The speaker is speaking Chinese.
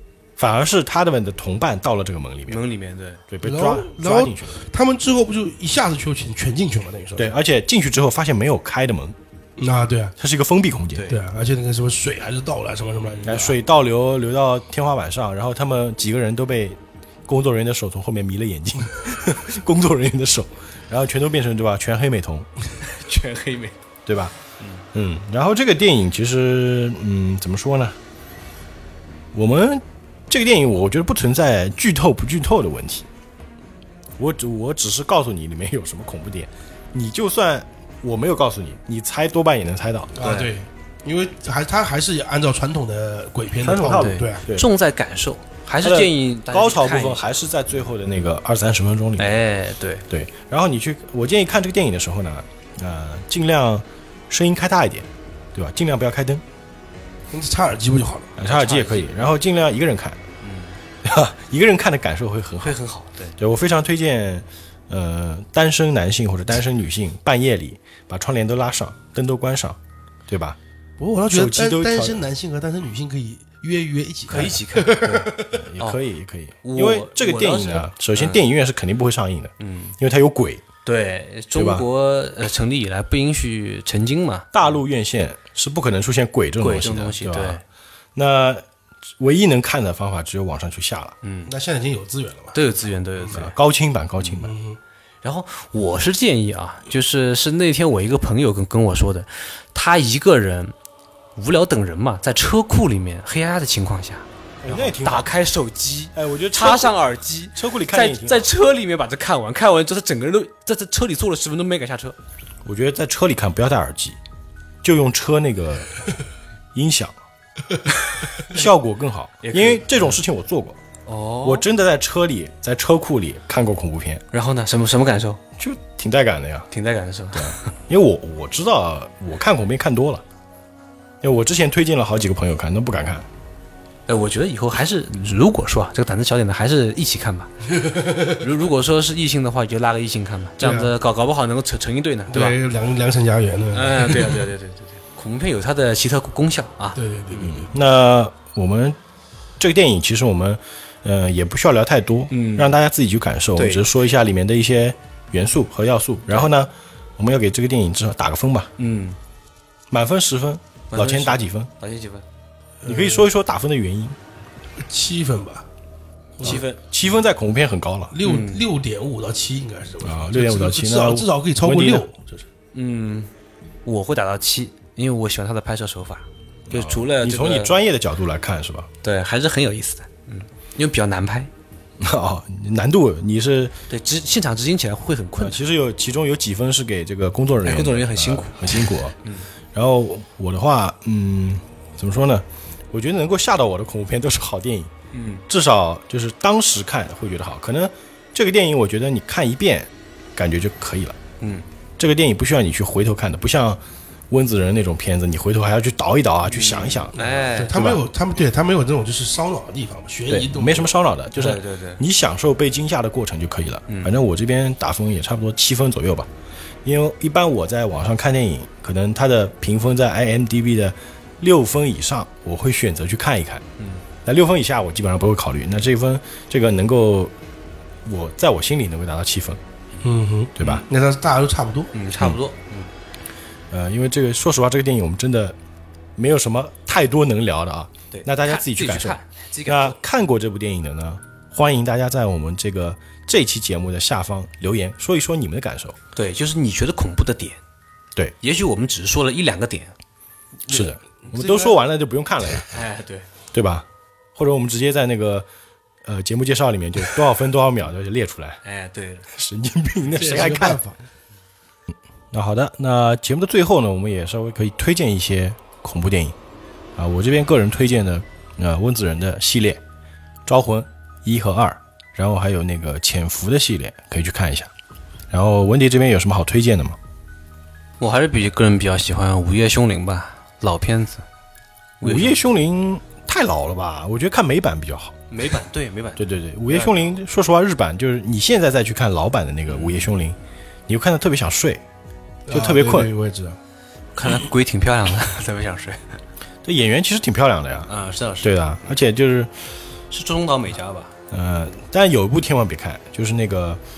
反而是他的们的同伴到了这个门里面，门里面 对，对，被嗯然抓后然抓后进去了。他们之后不就一下子就全全进去了嘛？那个时候，对，而且进去之后发现没有开的门，啊，对啊，它是一个封闭空间。对啊，而且那个什么水还是倒了，什么什么来着来，水倒流流到天花板上，然后他们几个人都被工作人员的手从后面迷了眼睛，工作人员的手，然后全都变成对吧，全黑美瞳，全黑美，对吧？嗯，然后这个电影其实，嗯，怎么说呢？我们这个电影，我觉得不存在剧透不剧透的问题。我只我只是告诉你里面有什么恐怖点，你就算我没有告诉你，你猜多半也能猜到。啊，对，因为还他还是按照传统的鬼片的传统套套路，路对啊，对重在感受，还是它的建议大家高潮去看部一分下，嗯还是在最后的那个二三十分钟里面。哎，对，对，然后你去，我建议看这个电影的时候呢，呃，尽量声音开大一点，对吧？尽量不要开灯，你插耳机不就好了？呃插耳机也可以。然后尽量一个人看，嗯， 一个人看的感受会很好会。很好，对，对我非常推荐，呃，单身男性或者单身女性半夜里把窗帘都拉上，灯都关上，对吧？不过我倒觉得手机都单单调身男性和单身女性可以约一约一起看，可以一 起看，也哦可以，也可以，我因为这个我电当影时呢，首先电影院是肯定不会上映的，嗯，因为它有鬼，对，中吧国呃成立以来不允许成精嘛，大陆院线是不可能出现鬼这种鬼东这西种的，东西，吧？对，那唯一能看的方法只有网上去下了，啊那现在已经有资源了吧？都有资源，都有资源。高清版，高清版。然后我是建议啊，就是是那天我一个朋友跟跟我说的，他一个人无聊等人嘛，在车库里面黑压压的情况下，哎那也挺好打。开手机，哎，我觉得车库呃插上耳机，车库里看在电影挺好在车里面把这看完，看完之后他整个人都在在车里坐了十分钟没敢下车。我觉得在车里看不要戴耳机，就用车那 个音响，效果更好。因为这种事情我做过，哦，我真的在车里，在车库里看过恐怖片，然后呢，什么什么感受？就挺带感的呀。挺带感的 是吧？因为我我知道我看恐怖片看多了，因为我之前推荐了好几个朋友看，都不敢看。呃，我觉得以后还是，如果说啊，这个胆子小点的，还是一起 看吧。如如果说是异性的话，就拉个异性看吧，这样子搞搞不好能够成成一对呢，对吧？对，良良辰家园的，嗯，对啊，对啊，对啊对啊对啊对啊，恐怖片有它的奇特功效啊。对对对对嗯对，那我们这个电影其实我们呃也不需要聊太多，嗯，让大家自己去感受，我们对只是说一下里面的一些元素和要素。然后呢，我们要给这个电影至少打个分吧，嗯，满分十分，分呃老钱打几分？打进几分？你可以说一说打分的原因。七分吧，七分。七分在恐怖片很高了，六六点五到七应该是吧？嗯啊6.5到7至那少我至少可以超过文迪呢六，就是嗯，我会打到七，因为我喜欢它的拍摄手法，嗯就除了你呃这个从你专业的角度来看是 吧？对，还是很有意思的。嗯，因为比较难拍，哦，难度你是对，执现场执行起来会很困呃难。其实有其中有几分是给这个工作人员的，哎工作人员很辛苦呃很辛苦。 嗯，然后我的话，嗯，怎么说呢？我觉得能够吓到我的恐怖片都是好电影。 嗯，至少就是当时看会觉得好。可能这个电影，我觉得你看一遍，感觉就可以了。嗯，这个电影不需要你去回头看的，不像温子仁那种片子，你回头还要去倒一倒啊，去想一想。哎，他没有他们对他没有这种就是烧脑的地方嘛，悬对疑都，没什么烧脑的，就是对对对你享受被惊吓的过程就可以了。反正我这边打分也差不多七分左右吧，因为一般我在网上看电影，可能它的评分在 IMDB 的六分以上，我会选择去看一看。嗯，那六分以下我基本上不会考虑。那这分这个能够，我在我心里能够达到七分，嗯哼，对吧？那大家都差不多，嗯，差不多。呃，因为这个说实话，这个电影我们真的没有什么太多能聊的啊。对，那大家看自己去感受。看自己感那看过这部电影的呢，欢迎大家在我们这个这期节目的下方留言，说一说你们的感受。对，就是你觉得恐怖的点。对，也许我们只是说了一两个点。是的，我们都说完了就不用看了呀，哎，对，，对吧？或者我们直接在那个呃节目介绍里面就多少分多少秒就列出来 哎，对，神经病，那这也谁是还个看办？法？那好的，那节目的最后呢，我们也稍微可以推荐一些恐怖电影啊。我这边个人推荐的，呃，温子仁的系列《招魂》一和二，然后还有那个《潜伏》的系列，可以去看一下。然后文迪这边有什么好推荐的吗？我还是比个人比较喜欢《午夜凶铃》吧，老片子。午夜凶铃》太老了吧？我觉得看美版比较好。美版对美版，对对对，《午夜凶铃》说实话，日版就是你现在再去看老版的那个《午夜凶铃》，你会看的特别想睡，就特别啊困。对对我也知道，看来鬼挺漂亮的， 特别想睡。这演员其实挺漂亮的呀，啊，是的，是的对的，而且就是是中岛美嘉吧？呃，但有一部千万别看，就是那个